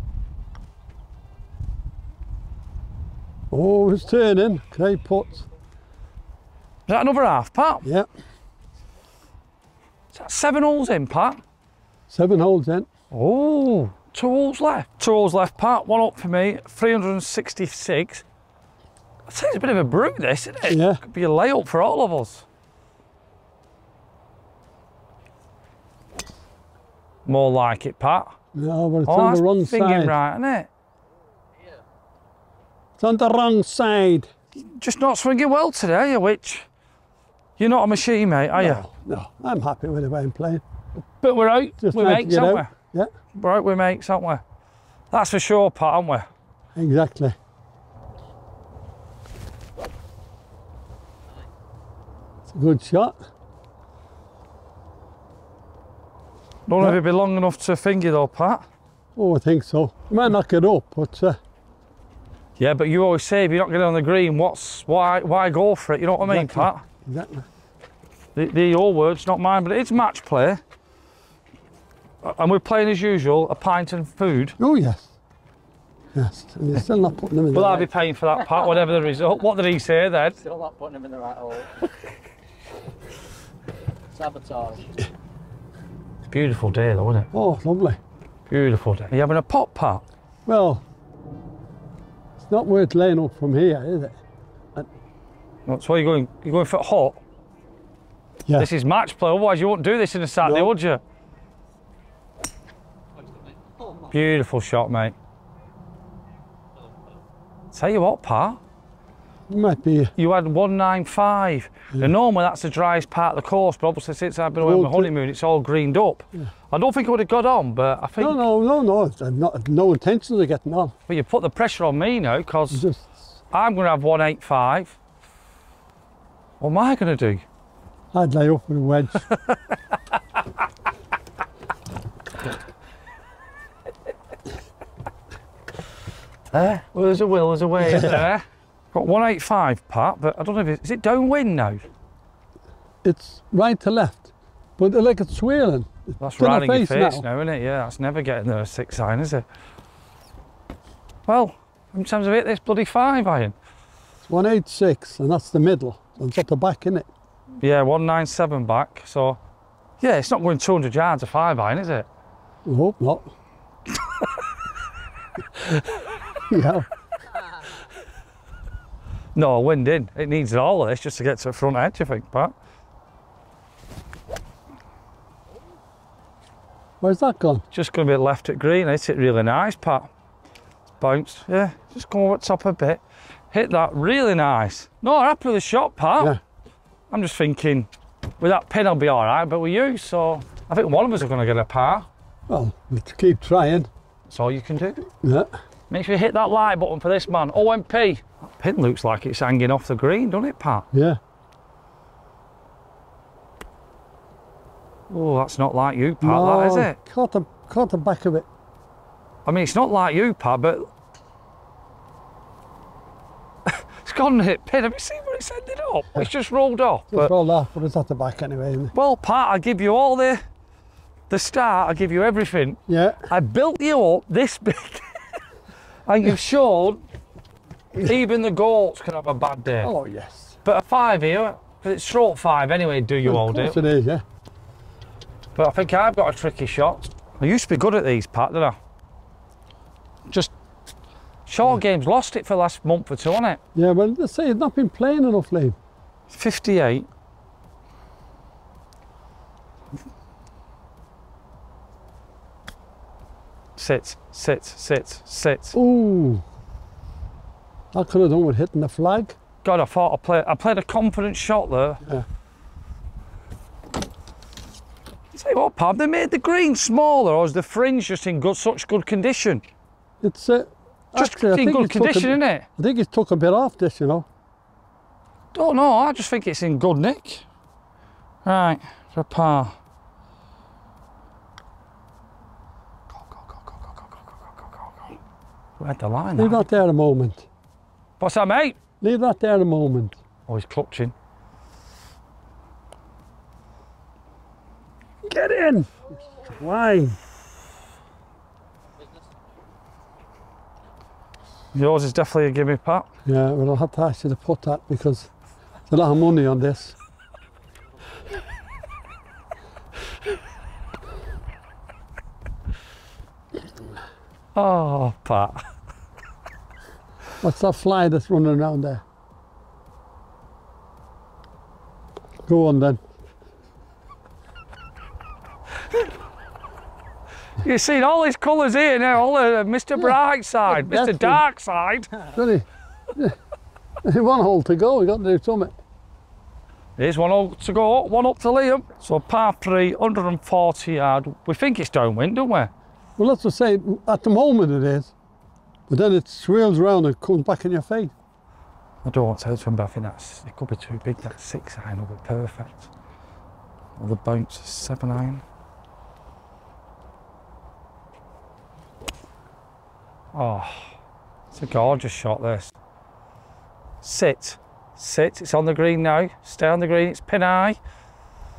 Oh, it's turning. Great putt. Is that another half, Pat? Yeah. Is that seven holes in, Pat? Seven holes in. Oh, two holes left. Two holes left, Pat. One up for me, 366. It's a bit of a brute, this, isn't it? Yeah. Could be a layup for all of us. More like it, Pat. No, but it's Oh, on the wrong side. right, isn't it? It's on the wrong side. Just not swinging well today, are you? Which, you're not a machine, mate, are you? No, no, I'm happy with the way I'm playing. But we're out. Just we're trying mates, aren't out. we? Yeah, We're out, we're mates, aren't we? That's for sure, Pat, aren't we? exactly. It's a good shot. Don't know if it'd be long enough to finger though, Pat. Oh, I think so. You might knock it up, but uh, Yeah, but you always say if you're not getting on the green, what's why why go for it? You know what I mean, Exactly. Pat? exactly. The, the your words, not mine, but it's match play. And we're playing as usual, a pint and food. Oh, yes. Yes, and you're still not putting them in Will the I be paying for that, Pat? Whatever the result. What did he say then? Still not putting them in the right hole. Sabotage. Beautiful day though, isn't it? Oh, lovely. Beautiful day. Are you having a pop, Pat? Well, it's not worth laying up from here, is it? That's why you're going. You're going for hot. Yeah. This is match play. Otherwise, you wouldn't do this in a Saturday, No. would you? Beautiful shot, mate. Tell you what, Pat. It might be. You had 195. And normally that's the driest part of the course, but obviously since I've been away on my honeymoon, it's all greened up. I don't think it would have got on, but I think No, no, no, no. It's not, no intentions of getting on. but you put the pressure on me now because Just I'm going to have 185. What am I going to do? I'd lay up with a wedge. Eh? Well, there's a will, there's a way, isn't there? Got 185, Pat, but I don't know if it, is it downwind now? it's right to left, but like it's swirling. That's the right in your face now. now. isn't it? Yeah, that's never getting there a six iron, is it? Well, in terms of have I hit this bloody five iron? It's 186, and that's the middle. And it's at the back, isn't it? Yeah, 197 back, so yeah, it's not going 200 yards a five iron, is it? I hope not. yeah, No, wind in. It needs all of this just to get to the front edge, I think, Pat. where's that gone? Just going to be left at green. Hit it really nice, Pat. Bounced. Yeah, just come over top a bit. Hit that really nice. No, happy with the shot, Pat. Yeah. I'm just thinking, with that pin, I'll be all right. But with you, so I think one of us are going to get a par. Well, let's keep trying. That's all you can do. Yeah. Make sure you hit that like button for this man. OMP. That pin looks like it's hanging off the green, doesn't it, Pat? Yeah. Oh, that's not like you, Pat, that is it? Caught the, caught the back of it. I mean, it's not like you, Pat, but it's gone and hit pin. Have you seen where it's ended up? It's just rolled off. Just But, rolled off, but it's at the back anyway, isn't it? well, Pat, I give you all the the start. I give you everything. Yeah. I built you up this big, and you've shown even the goats can have a bad day. Oh, yes. But a five here, 'cause it's stroke five anyway. Do you all Of do? course it is, yeah. But I think I've got a tricky shot. I used to be good at these, Pat, didn't I? Just short games, lost it for the last month or two, hasn't it? Yeah, well, let's say it's not been playing enough, Liam. 58. Sit, sit, sit, sit. Ooh. I could have done with hitting the flag. God, I thought I played. I played a confident shot there. Yeah. Say what, Pam? They made the green smaller, or is the fringe just in good, such good condition? It's uh, Just actually, I in think good it took a condition, isn't it? I think it took a bit off this, you know. Don't know. I just think it's in good nick. Right, for a par. Go. Read the line. Leave that. that there a moment. What's that, mate? Leave that there a moment. Oh, he's clutching. Get in! Why? Yours is definitely a gimme, Pat. Yeah, well, I'll have to ask you to put that because there's a lot of money on this. Oh, Pat. What's that fly that's running around there? Go on then. You've seen all these colours here now, all the uh, Mr. Bright side, Mr. Dark side. Really? One hole to go, we've got to do something. Here's one hole to go, one up to Liam. So par three, 140 yard. We think it's downwind, don't we? Well, let's just say at the moment it is, but then it swirls around and comes back in your face. I don't want to tell you, but I think that's, it could be too big. That six iron will be perfect. Well, the bounce is seven iron. Oh, it's a gorgeous shot, this. Sit, sit, it's on the green now. Stay on the green, it's pin high.